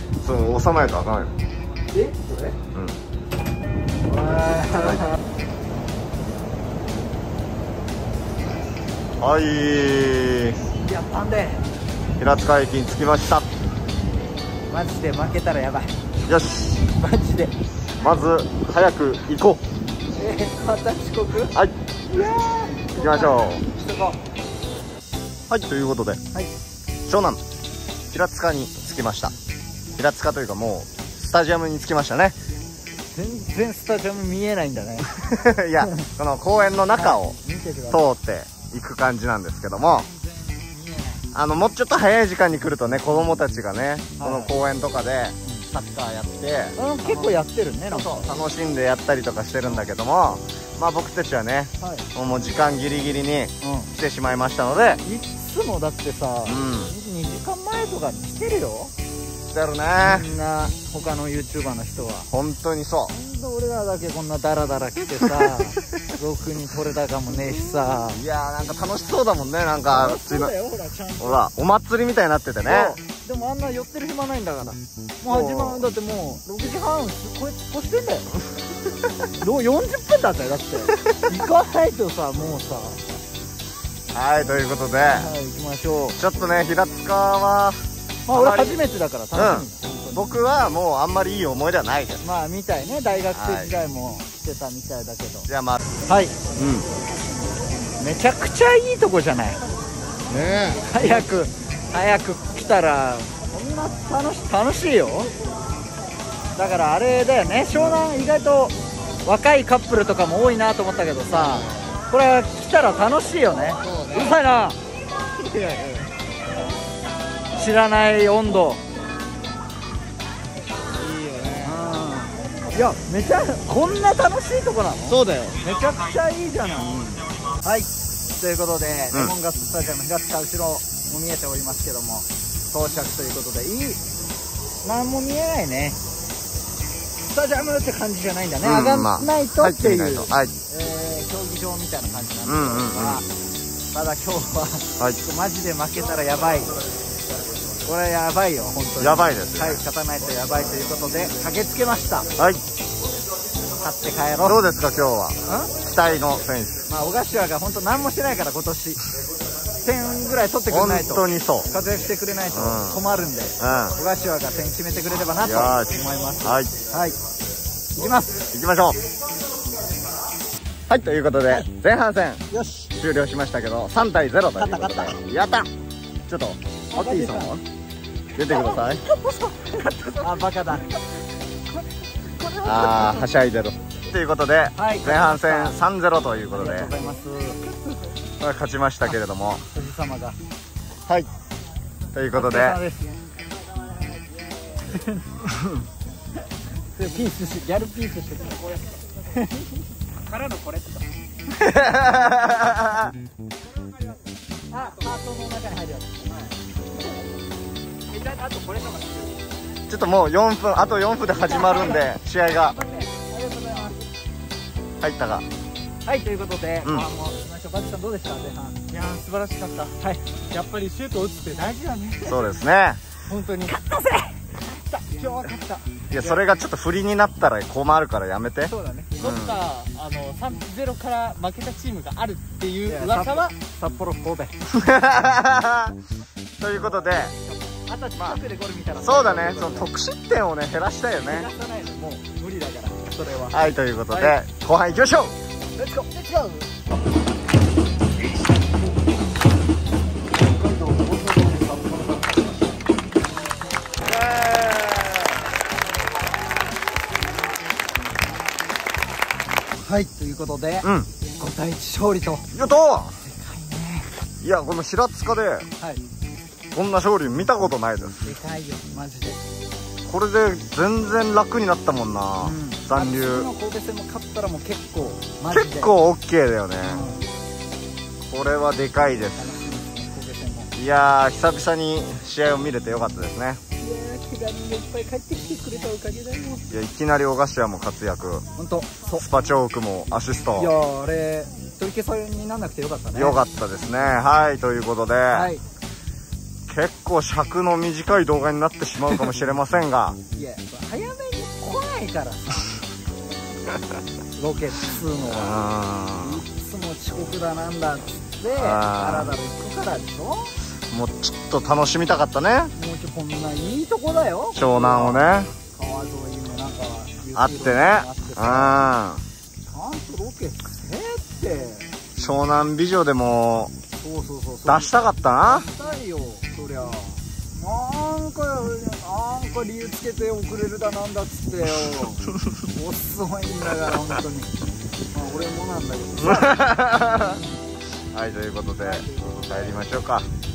そう押さないと開かないの。え？それ？うん。わはい。ーやったんで。平塚駅に着きました。マジで負けたらやばい。よし。マジで。まず早く行こえー、また遅刻？うはい。行きましょう。はいということで。はい湘南平塚に着きました。平塚というかもうスタジアムに着きましたね。全然スタジアム見えないんだね。いやこの公園の中を通っていく感じなんですけども。あのもうちょっと早い時間に来るとね子供たちがねこの公園とかでサッカーやって。うん結構やってるねなんか。楽しんでやったりとかしてるんだけども。まあ僕たちはねはい。もう時間ギリギリにう来てしまいましたので。んいつもだってさ、うん。2時間前とかに来てるよ。来てるね。みんな他の YouTuber の人は。本当にそほんと俺らだけこんなダラダラ来てさ ろくに取れ高もねえしさ。ういやーなんか楽しそうだもんねなんかうちのそうだよほらちゃんと。ほらお祭りみたいになっててね。でもあんな寄ってる暇ないんだから。もう始まるだってもう6時半こ越してんだよ。どう40分だったよだって。行かないとさもうさはいということではい行きましょう。ちょっとね平塚はまあ俺初めてだから楽しみだ、本当に。僕はもうあんまりいい思い出はないですまあみたいね。大学生時代もしてたみたいだけど。じゃあまあはい。うん。めちゃくちゃいいとこじゃない？ね早く早く来たらこんな楽し楽しいよ。だからあれだよね。湘南意外と若いカップルとかも多いなと思ったけどさこれ来たら楽しいよねうるさいな。知らない温度。いいよね。いやめちゃこんな楽しいとこなの？そうだよ。めちゃくちゃいいじゃない、はい。ということで、うん。レモンガススタジアム平塚後ろも見えておりますけども到着ということでいい。何も見えないね。スタジアムって感じじゃないんだね、うん上がんないとまあっていう、入ってみないと。はい。えー競技場みたいな感じなんですけど、うんうんうんただ今日ははい。マジで負けたらやばい。これやばいよ本当に。やばいですよはい勝たないとやばいということで駆けつけました。はい。勝って帰ろう。どうですか今日は？ん？期待の選手。まあ、小柏が本当何もしてないから今年。点ぐらい取ってくれ本ないと。当にそう。活躍してくれないとうん。困るんで、う小柏が点決めてくれればなとよ思いします。はい。はい。いきます。行きましょうはいということで前半戦。終了しましたけど3対0ということでやった。ちょっとパッティさんは出てください。あバカだ。あーはしゃいでる。ということで、はい。前半戦勝3-0ということで。勝ちましたけれども。はい。ということで。ピースしギャルピースしてこれからのこれあハートの中に入るやつえじゃああとこれとか。ちょっともう4分あと4分で始まるんで試合が。ありがとうございます。入ったが。はいということで、うん。あもうバチさんどうでした？前半いやー素晴らしかった。はい。やっぱりシュート打つって大事だね。そうですね。本当に今日は勝った。いやそれがちょっと振りになったら困るからやめて。そうだね。どっか、あの3-0から負けたチームがあるっていう噂は？札幌神戸。ということであと近くでゴール見たら、そうだね。その得失点をね減らしたいよね。減らさないのもう無理だからそれは。はいということで、は後半行きましょう。レッツゴーレッツゴーはいということで、うん。5対1勝利と。やったー！いやこの平塚ではい。こんな勝利見たことないです。でかいよマジで。これで全然楽になったもんな、うん。残留。神戸戦も勝ったらもう結構マジで。結構 OK だよね。うん、これはでかいです。いやー久々に試合を見れてよかったですねいやー怪我人がいっぱい帰ってきてくれたおかげだよ。いやいきなり小頭も活躍。本当。スパチョークもアシスト。いやーあれ取り消されになんなくてよかったね。よかったですね。はいということで、はい。結構尺の短い動画になってしまうかもしれませんが。いや早めに来ないから。さ ロケっつうのは。ういつも遅刻だなんだっつって。だらだら行くからでしょもうちょっと楽しみたかったね。うちょこんないいとこだよ。湘南をね。川沿いにもなんかあってね。うんさちゃんとロケせえって。湘南美女でもそうそうそうそう。出したかったな。出したいよそりゃ。なんかなんか理由つけて遅れるだなんだっつってよ。遅いんだから本当に。まあ俺もなんだけど。さ はいということで帰りましょうか